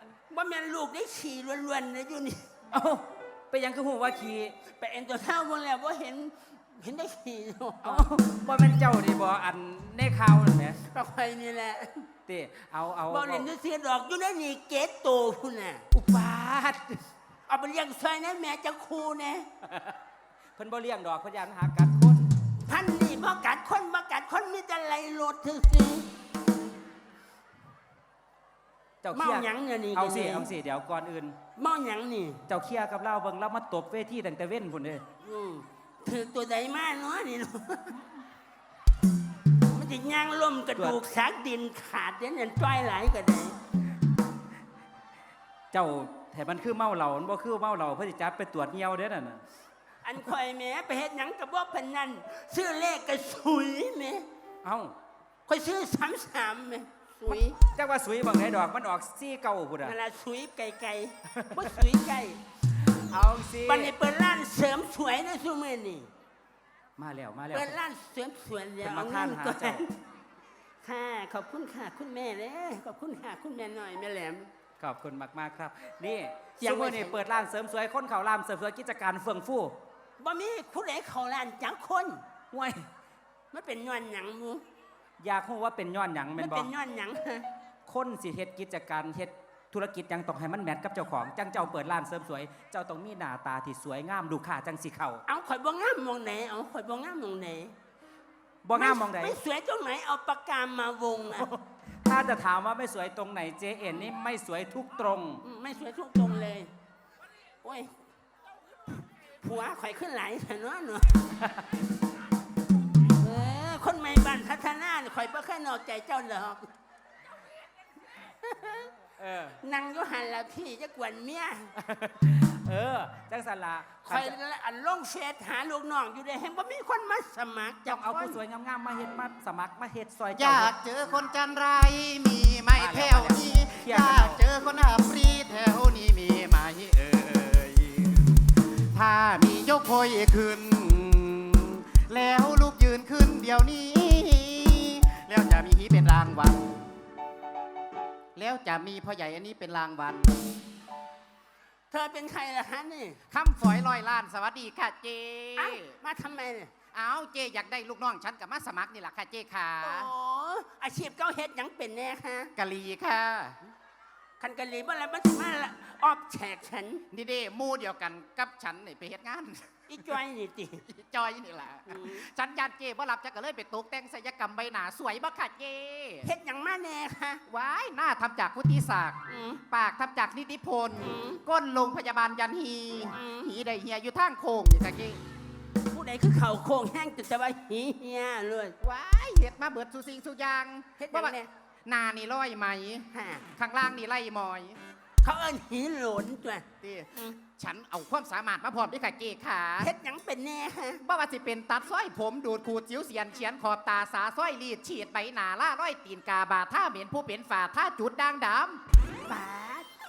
ว่าแม่นลูกได้ขี่ล้วนๆนะอยู่นี่ เอ้าไปยังคือหูว่าขี่ไปเอ็นตัวเท่าบนแล้วว่าเห็น เห็นได้ขี่เนาะเอ้าบ่แม่นเจ้านี่บ่อันในข่าวนั่นแหมก็ใครนี่แหละติเอาเอาบอกเล่นด้วยเสียดอกอยู่ในนี่เกตโตพุ่นน่ะอุบาทเอาไปเลี้ยงซอยนะแม่จะครูนะเพิ่นบ่เลี้ยงดอกเพิ่นยันหากัดคนพันนี่บ่กัดคนบ่กัดคนมีแต่ไหลรถซื่อเจ้าๆเมาเคลียร์หยังเนี่ยนี่เอาสิดี๋ยวนี้เอาสิเดี๋ยวก่อนอื่น เมาหยังนี่ เจ้าเคลียร์กับเราเบิ่งเรามาตบเวทีตั้งแต่เว้นพุ่นเด้อืม ถือตัวใดมาเนาะนี่เนาะมันจะย่างล่มกระดูกสักดินขาดเนี่ยจ้อยไหลายก็ได้เจ้าแถมันคือเมาเหล้ามันบ่คือเมาเหล้าเพิ่นสิจับไปตรวจเหี่ยวเด้อนั่นน่ะอันคอยแหม่ไปเฮ็ดหยังกับบ่พนันซื้อเลขก็สุยแหม่เอ้าคอยซื้อสามสามแหม่สุยจักว่าสุยบังไหนดอกมันออกซี่เก่าพุ่นอะเวลาสุยไก่ไก่บ่สุยไก่ เอาสิบัดนี้เปิดร้านเสริมสวยนะซุมื้อนี่มาแล้วมาแล้ว เปิดร้านเสริมสวยแล้วเป็นมาเอาท่านเงินหาก่อนเจ้าค่ะขอบคุณค่ะคุณแม่เด้อขอบคุณค่ะคุณแม่หน่อยแม่แหลมขอบคุณมากๆครับ นี่ยัซุงไม่มื้อนี้เสร็จเปิดร้านเสริมสวยคนเขาร้านเสริมสวยกิจการเฟื่องฟูบ่มีผู้ใดเข้าร้านจักคนว้ยมันเป็นย้อนหยังหมูอยากรู้ว่าเป็นย้อนหยังมัแม่นนบ่เป็นย้อนหยังฮะคนสิเฮ็ดกิจการเฮ็ด ธุรกิจหยังต้องให้มันแมทกับเจ้าของ จังเจ้าเปิดร้านเสริมสวย เจ้าต้องมีหน้าตาที่สวยงามลูกค้าจังสิเข้าเอาข่อยบ่งามมองไหนเอาข่อยบ่งามมองไหนบ่งามมองใดไม่สวยตรงไหนเอาปากกามาวงอะถถ้าจะถามว่าไม่สวยตรงไหนเจเอ็นนี่ไม่สวยทุกตรงอืมไม่สวยทุกตรงเลยโอ้ยผัวข่อยขึ้นหลายแถวเนาะเออคนใหม่บ้านพัฒนาเนี่ยข่อยบ่เคยนอกใจเจ้าหรอก เออนั่งอยู่หันละพี่จะกวนเมียเออ จังสันละข่อยอันลงเฟซหาลูกน้องอยู่ได้เห็นว่ามีคนมาสมัครจ้องเอาคผู้นสวยงามๆมาเฮ็ดมาสมัครมาเฮ็ดซอยอเจ้ายากเจอคนจันไรมีไหมแถวนี้เครียอดกันยากเจอคนอาฟรีแถวนี้มีไหมเอ่ยถ้ามียกโพยขึ้น แล้วลูกยืนขึ้นเดี๋ยวนี้ แล้วจะมีฮีเป็นรางวัล แล้วจะมีพ่อใหญ่อันนี้เป็นรางวัลเธอเป็นใครล่ะฮะนี่คำฝอยลอยล้านสวัสดีค่ะเจเอ้ามาทำไมเนี่ยเอาเจอยากได้ลูกน้องฉันกับมาสมัครนี่แหละค่ะเจค่ะโอ้อาชีพเก้าเฮ็ดหยังเป็นแน่คะกะลีค่ะ คันกะหรีบ่อะไรมันสิมาละออบแฉกฉัน นี่เด้หมู่เดียวกันกับฉันนี่ไปเฮ็ดงาน อีจอยนี่ติจอยนี่แหละอืมฉันยานเจบ่รับจะก็เลยไปตกแต่งศัลยกรรมใบหน้าสวยบ่ค่ะเจเฮ็ดหยังมาแน่คะว้ายหน้าทำจากพุทธิศักดิ์อืม ปากทำจากนิติพลอืมก้นโรงพยาบาลยันฮีอืม หีได้เฮียอยู่ทางโค้งนี่ค่ะเจผู้ใดคือเข่าโค้งแห้งจุดจะว่าหีเฮียเลย ว้ายเฮ็ดมาเบิดสุสิ่งสุอย่างเฮ็ดหยังว่าแน่หน้านี่ร้อยไหม ฮะข้างล่างนี่ไล่มอย เขาเอิ้นหีโหลนจ้ะดิอืมฉันเอาความสามารถมาพร้อมด้วยค่ะเจขาเฮ็ดหยังเป็นแน่ฮะบ่ว่าสิเป็นตัดสร้อยผมดูดขูดจิ๋วเสียนเฉียนขอบตาสาสร้อยรีดฉีดใบหนาล่าร้อยตีนกาบาท่าเหม็นผู้เป็นฝาท่าจุดด่างดำบาด